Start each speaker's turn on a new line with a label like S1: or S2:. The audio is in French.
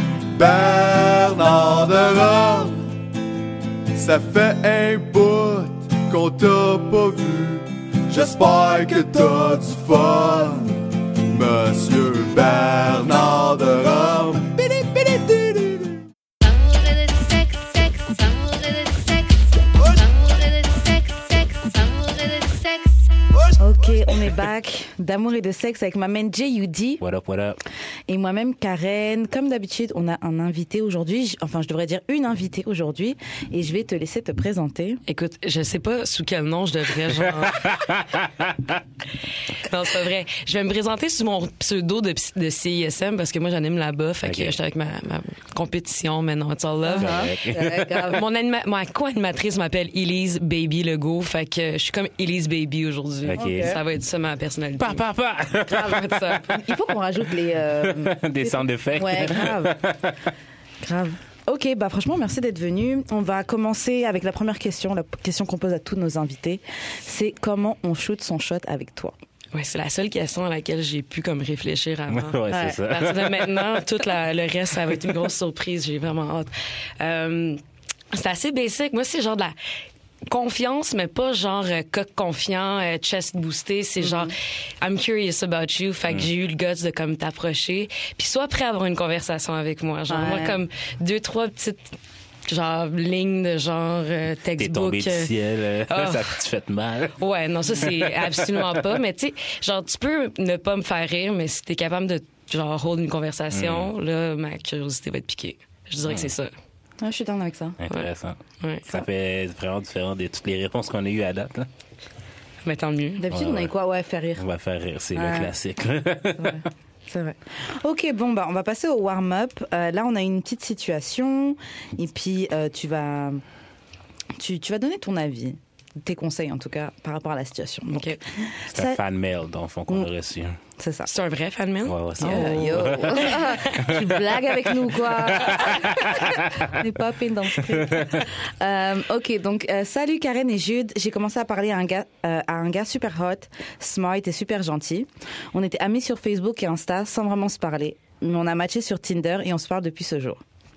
S1: Bernard de Rome, ça fait un bout qu'on t'a pas vu. J'espère que t'as du fun, Monsieur Bernard de Rome. Bidi, bidi, didi, didi.
S2: Ok, on est back d'amour et de sexe avec ma main J.U.D.
S3: What up, what up?
S2: et moi-même Karen. Comme d'habitude, on a un invité aujourd'hui. J- Enfin, je devrais dire une invitée aujourd'hui. Et je vais te laisser te présenter.
S4: Écoute, je sais pas sous quel nom je devrais genre. non, c'est pas vrai. Je vais me présenter sous mon pseudo de, psy- de CISM parce que moi j'anime là-bas, fait
S3: Ok.
S4: que j'étais avec ma, ma compétition maintenant, it's all love.
S2: Euh, grave.
S4: Mon anima- ma co-animatrice m'appelle Elise Baby Legault, fait que je suis comme Elise Baby aujourd'hui.
S3: Ok. Ok.
S4: Ça va être ça ma personnalité.
S3: Pa, pa, pa!
S4: Ça va être ça.
S2: Il faut qu'on rajoute les. euh,
S3: Des sound effects.
S2: Ouais, grave. grave. Ok, bah franchement, merci d'être venu. On va commencer avec la première question, la question qu'on pose à tous nos invités. C'est comment on shoot son shot avec toi
S4: Ouais, c'est la seule question à laquelle j'ai pu comme réfléchir avant.
S3: Ouais, c'est
S4: À
S3: ça.
S4: partir de maintenant, tout la- le reste, ça va être une grosse surprise. J'ai vraiment hâte. Euh, c'est assez basic. Moi, c'est genre de la confiance, mais pas genre euh, coq confiant, euh, chest boosté. C'est genre I'm curious about you. Fait
S3: Mm.
S4: que j'ai eu le guts de comme t'approcher. Puis sois prêt à avoir une conversation avec moi. Genre moi
S2: Ouais.
S4: comme deux trois petites genre lignes de genre euh,
S3: T'es
S4: textbook.
S3: tombé du
S4: euh,
S3: ciel, euh,
S4: Ah.
S3: ça tu fait mal.
S4: Ouais, non, ça, c'est absolument pas. Mais tu sais, genre, tu peux ne pas me faire rire, mais si t'es capable de, genre, hold une conversation,
S3: Mm.
S4: là, ma curiosité va être piquée. Je dirais que c'est ça.
S2: Ouais, Ah, Je suis d'accord avec ça.
S3: Intéressant.
S4: Ouais.
S3: Mm. Ça fait vraiment différent de toutes les réponses qu'on a eues à date. là.
S4: Mais tant mieux.
S2: D'habitude,
S3: Ouais,
S2: on a eu
S3: ouais.
S2: quoi Ouais, faire rire.
S3: On va faire rire, c'est
S2: Ouais.
S3: le classique.
S2: C'est vrai. Ok, bon, bah, on va passer au warm-up. Euh, là, on a une petite situation. Et puis, euh, tu, vas, tu, tu vas donner ton avis, tes conseils en tout cas, par rapport à la situation. Donc,
S4: Ok.
S3: c'est
S2: Ça-
S3: un fan mail, dans le fond,
S4: Mm.
S3: qu'on a reçu.
S2: c'est ça.
S4: C'est un vrai fan mail?
S3: Ouais, ouais, c'est
S2: Euh, yo. tu blagues avec nous, quoi. on n'est pas à peine dans le street. Euh, ok, donc, euh, salut Karen et Jude. J'ai commencé à parler à un, gars, euh, à un gars super hot, smart et super gentil. On était amis sur Facebook et Insta sans vraiment se parler. Mais on a matché sur Tinder et on se parle depuis ce jour.